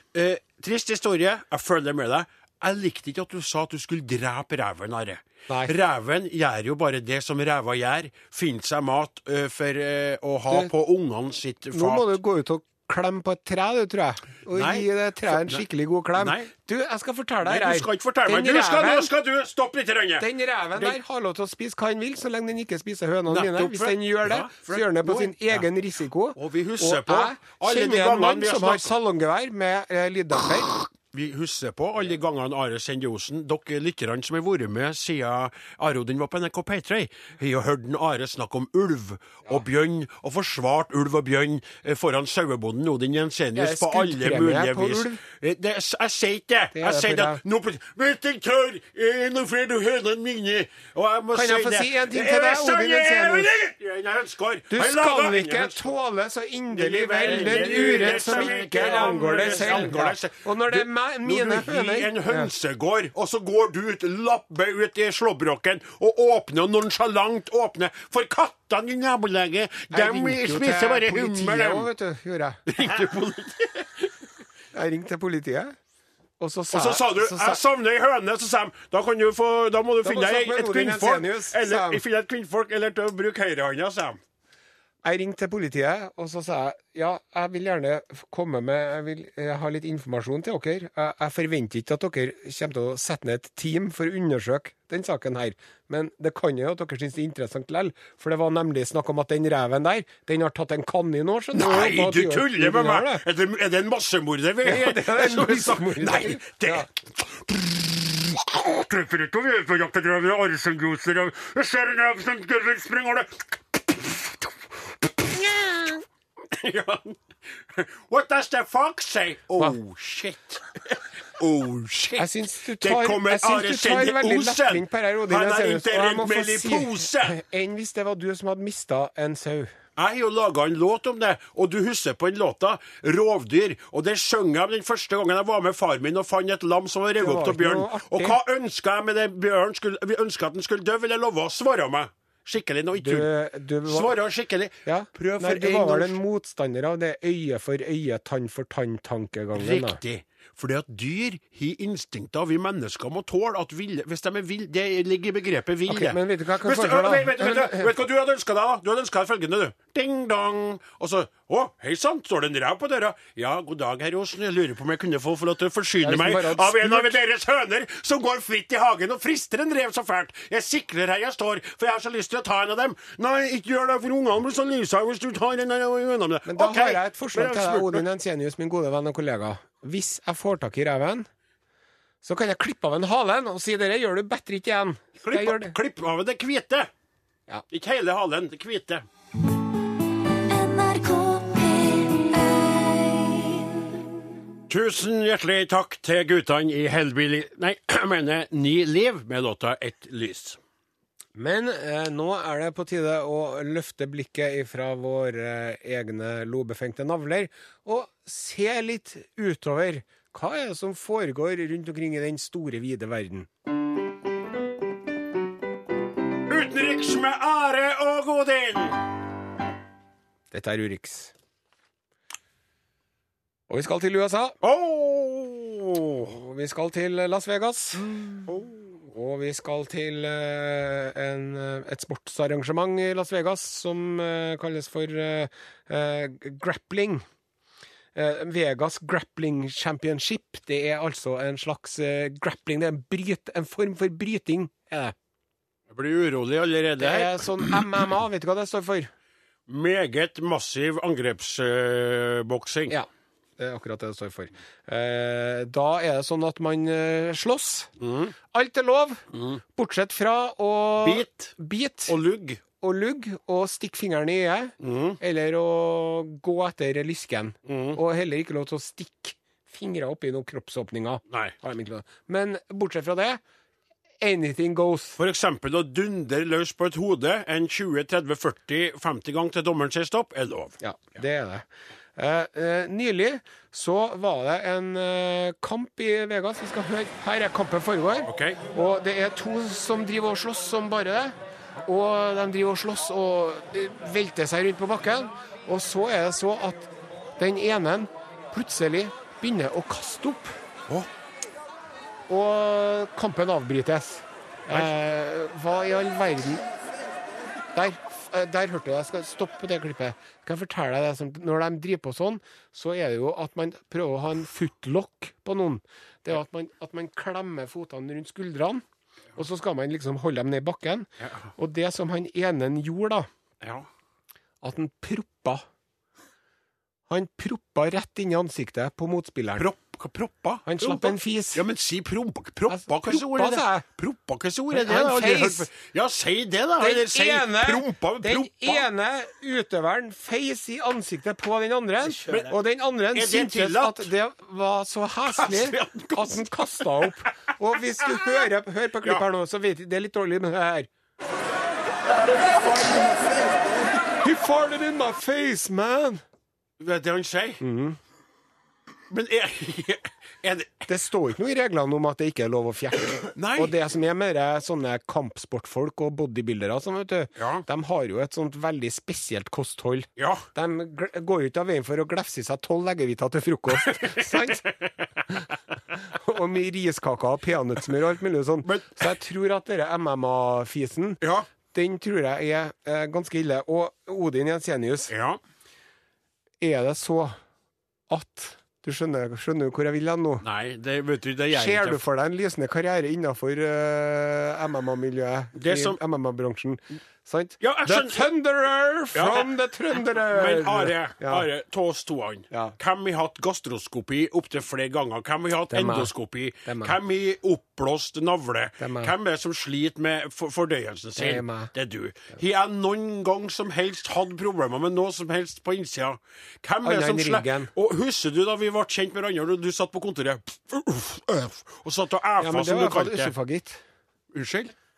Eh, trist historie. Jeg følger med deg. Jeg likte ikke at du sa at du skulle drepe reven, Are. Reven gjør jo bare det som rever gjør. Finner seg mat ø, for ø, å ha Du- på ungene sitt fat. Nå må du gå ut og klemme på et tre, du, tror jeg. Og Nei. gi det treet en skikkelig god klem. Nei. Du, jeg skal fortelle deg Nei, du skal ikke fortelle meg. Du skal, nå skal du stoppe litt. Rønne. Den reven der har lov til å spise hva han vil, så lenge den ikke spiser hønene mine. Hvis den gjør det, ja, så gjør den det på sin egen risiko. Og vi husker Og på alle de gangene vi har som har snakket- salonggevær med eh, lyddemper. Vi husker på alle gangene Are sender Osen. Dere lytterne som har vært med siden Are Odin var på NRK P3, har jo hørt Are snakke om ulv og bjørn, og forsvart ulv og bjørn eh, foran sauebonden Odin Jensenius på alle mulige vis. Eh, Det, jeg sier ikke det! Jeg sier det at nå Vet du hva, eh, nå får du mine! Og jeg må Kan jeg få si en ting til deg, Odin Jensenius? Du skal ikke tåle så inderlig vel den urett som ikke. Angår deg selv. Og når det er Meg- når du du i en høner hønsegård, og så går du ut, lapper ut i slåbroken og åpner og nonsjalant åpner for kattene i nabolaget. De Jeg ringte jo spiser til bare hummer, politiet òg, vet du. Gjorde jeg. Ringte politiet. Jeg ringte til politiet, og så sa, Og så sa du så 'jeg savner ei høne', så sa de da, kan du få, da må du Da finne deg et kvinnfolk, eller, finne et kvinnfolk, eller til å bruke høyrehånda, sa de. Jeg ringte til politiet, og så sa jeg ja, jeg vil gjerne komme med Jeg vil eh, ha litt informasjon til dere. Jeg, jeg forventer ikke at dere kommer til å sette ned et team for å undersøke den saken her, men det kan jo at dere syns det er interessant likevel. For det var nemlig snakk om at den reven der, den har tatt en kanin skjønner Nei, du tuller med meg! Er det, er det en massemorder vi Ja, det er en massemorder. Nei, det Ja. Treffer ikke vi er på jakt etter arsengoser, og rev som springer det. What does the fox say? Oh, shit. Oh, shit. Jeg syns du tar, kommer jeg syns du tar veldig lettvint på dette, Odin Han har Jensenius, ikke rent mel i pose. Enn hvis det var du som hadde mista en sau. Jeg har jo laga en låt om det, og du husker på den låta 'Rovdyr'. Og det sang jeg den første gangen jeg var med far min og fant et lam som var revet opp av bjørn. Og hva ønska jeg med det bjørn? Vi ønska at den skulle dø, vil jeg love? svare meg. Skikkelig, nå ikke tull. Svare skikkelig. ja. Prøv Nei, for du var vel en motstander av det øye for øye, tann for tann-tankegangen. da. Fordi at dyr har instinkter vi mennesker må tåle. At ville, hvis de er ville Det ligger i begrepet ville. Okay, men vet du hva Hvis foreslå, vet, vet, vet, vet, vet, hva du hadde ønska deg? da? Du hadde ønska deg følgende, du. Ding dong. Og så Å, hei sann, står det en rev på døra? Ja, god dag, herr Osen. Jeg lurer på om jeg kunne få lov til å forsyne meg av en av deres høner som går fritt i hagen og frister en rev så fælt. Jeg sikrer her jeg står, for jeg har så lyst til å ta en av dem. Nei, ikke gjør det, for ungene blir så lysa hvis du tar en av dem. Men da okay. har jeg et forslag til deg, Odin Ensenius, min gode venn og kollega. Hvis jeg får tak i reven, så kan jeg klippe av en halen og si dere gjør du bedre ikke igjen. Klipp, det? klipp av det hvite. Ja. Ikke hele halen, det hvite. NRK P1 Tusen hjertelig takk til guttene i Hellbilly Nei, jeg mener Ni liv med låta Ett lys. Men eh, nå er det på tide å løfte blikket ifra våre egne lobefengte navler og se litt utover. Hva er det som foregår rundt omkring i den store, vide verden? Utenriks med Are og Godin. Dette er Urix. Og vi skal til USA. Oh. Og vi skal til Las Vegas. Og vi skal til eh, en, eh, et sportsarrangement i Las Vegas som eh, kalles for grappling. Vegas Grappling Championship. Det er altså en slags grappling. Det er en, bryt, en form for bryting. Er det. Jeg blir urolig allerede det er sånn MMA, vet du hva det står for? Meget massiv angrepsboksing. Ja, det er akkurat det det står for. Eh, da er det sånn at man eh, slåss. Alt er lov, bortsett fra å Bit bit og lugg. og lugg og stikke fingeren i øyet, Mm. eller å gå etter lysken. Og heller ikke lov til å stikke fingre oppi noen kroppsåpninger. Nei. Men bortsett fra det, anything goes. For eksempel å dundre løs på et hode en 20-30-40-50 ganger til dommeren sier stopp, er lov. Ja, det er det. Eh, eh, nylig så var det en eh, kamp i Vegas. Vi skal høre. Her er kampen foregår. Okay. Og det er to som driver og slåss som bare det. Og de driver og slåss og velter seg rundt på bakken. Og så er det så at den ene plutselig begynner å kaste opp. Oh. Og kampen avbrytes. Eh, hva i all verden Der, der hørte. Jeg skal stoppe det klippet. Kan jeg fortelle deg det som, Når de driver på sånn, så er det jo at man prøver å ha en footlock på noen. Det er at man, at man klemmer fotene rundt skuldrene, og så skal man liksom holde dem ned i bakken. Og det som han ene gjorde, da, ja. at han proppa Han proppa rett inn i ansiktet på motspilleren. Propp, hva proppa? Han slapp en fis. Ja, men si prompa. Proppa, Altså, hva slags ord er det? Proppa, hva er det? Han feis. Ja, si det, da. Den Eller si ene, prompa, den proppa. ene utøveren feis i ansiktet på den andre, Men- og den andre det syntes at det var så heslig at den kasta opp. Og hvis du hører Hør på klippet her nå, så vet du Det er litt dårlig det her. He farted in my face, man! Vet du hva han sier? Mhm. Men er, er det Det står ikke noe i reglene om at det ikke er lov å fjerte. Nei. Og det som er mer sånne kampsportfolk og bodybuildere, sånn, vet du, Ja. de har jo et sånt veldig spesielt kosthold. Ja. De går jo ikke av veien for å glefse i seg tolv eggehviter til frokost. sant? og mye riskaker og peanøttsmør og alt mulig sånn. Men- Så jeg tror at denne MMA-fisen, Ja. den tror jeg er eh, ganske ille. Og Odin Jensenius, Ja. er det så at Du skjønner, skjønner du hvor jeg vil hen nå? Nei, det vet du, det gjør Ser ikke du for deg en lysende karriere innenfor uh, MMA-miljøet Det i som- MMA-bransjen? Sant? Ja, jeg the skjønner- Thunderer from the Trønderer. Men Are, Ja. Are ta oss to an. Ja. Hvem har hatt gastroskopi opptil flere ganger? Hvem har hatt er endoskopi? Det er. Hvem har oppblåst navle? Er. Hvem er det som sliter med for fordøyelsen sin? Det er meg. Det er du. Har jeg noen gang som helst hatt problemer med noe som helst på innsida? Hvem er det som sliter? Og Husker du da vi ble kjent med hverandre, og du satt på kontoret og satt og Ja, æfa, det som var du kalte det? fagitt Unnskyld?